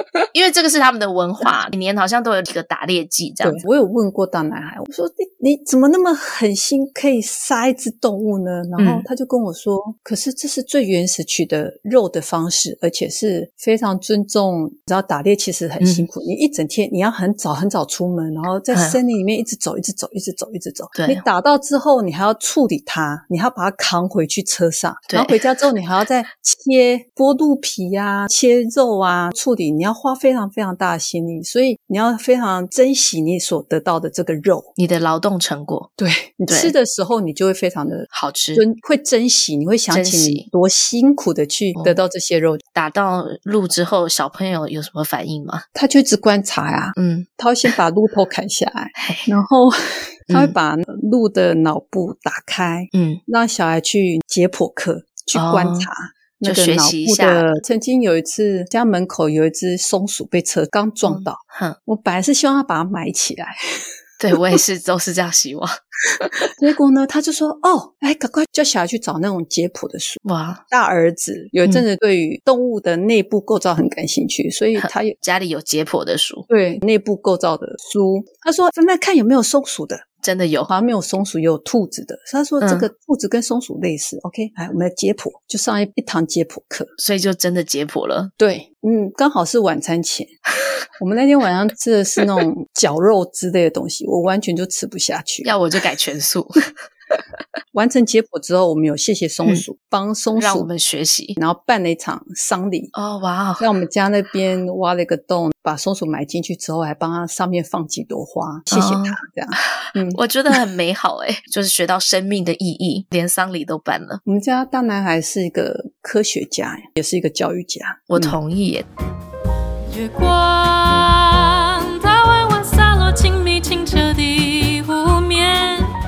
因为这个是他们的文化，每年好像都有一个打猎季这对样子。，我有问过大男孩，我说你你怎么那么狠心可以杀一只动物呢？然后嗯他就跟我说，可是这是最原始取得肉的方式，而且是非常尊重。你知道打猎其实很辛苦，你一整天你要很早很早出门，然后在嗯森林里面一直走，一直走，一直走，一直走。对你打到之后，你还要处理它，你还要把它扛回去车上，对 然后回家之后，你还要再切剥肚皮啊、切肉啊、处理理，你要花非常非常大的心力，所以你要非常珍惜你所得到的这个肉。你的劳动成果对你对吃的时候，你就会非常的好吃，珍，会珍惜，你会想起珍惜哦你多辛苦的去得到这些肉。打到路之后，小朋友有什么反应吗？他就一直观察呀、嗯，他会先把鹿头砍下 来，嘿然后 他会嗯把鹿的脑部打开，嗯，让小孩去解剖课去观察。那哦就个学脑习一部下的，曾经有一次家门口有一只松鼠被车刚撞嗯到，哼，我本来是希望他把它埋起来，对我也是，都是这样希望。结果呢，他就说：“哦，哎，赶快叫小孩去找那种解剖的书。”哇，大儿子有一嗯阵子对于动物的内部构造很感兴趣，所以他也家里有解剖的书，对内部构造的书。他说：“翻翻看有没有松鼠的，真的有好像没有松鼠，也有兔子的。”他说：“嗯这个兔子跟松鼠类似。”OK，来我们来解剖，就上一一堂解剖课。所以就真的解剖了。对，嗯，刚好是晚餐前。我们那天晚上吃的是 那种绞肉之类的东西，我完全就吃不下去。要我就改全 素，完成解剖之后，我们有谢谢松鼠，帮松嗯让我鼠，们学习。然后办了一场丧礼。哦，哇哦，在我们家那边挖了一个洞，把松鼠埋进去之后，还帮它上面放几朵花，谢谢它。哦这样，嗯，我觉得很美好哎、 就是学到生命的意义，连丧礼都办了。我们家大男孩是一个科学家，也是一个教育家。我嗯同意耶，月光，它弯弯洒落静谧清澈的湖面，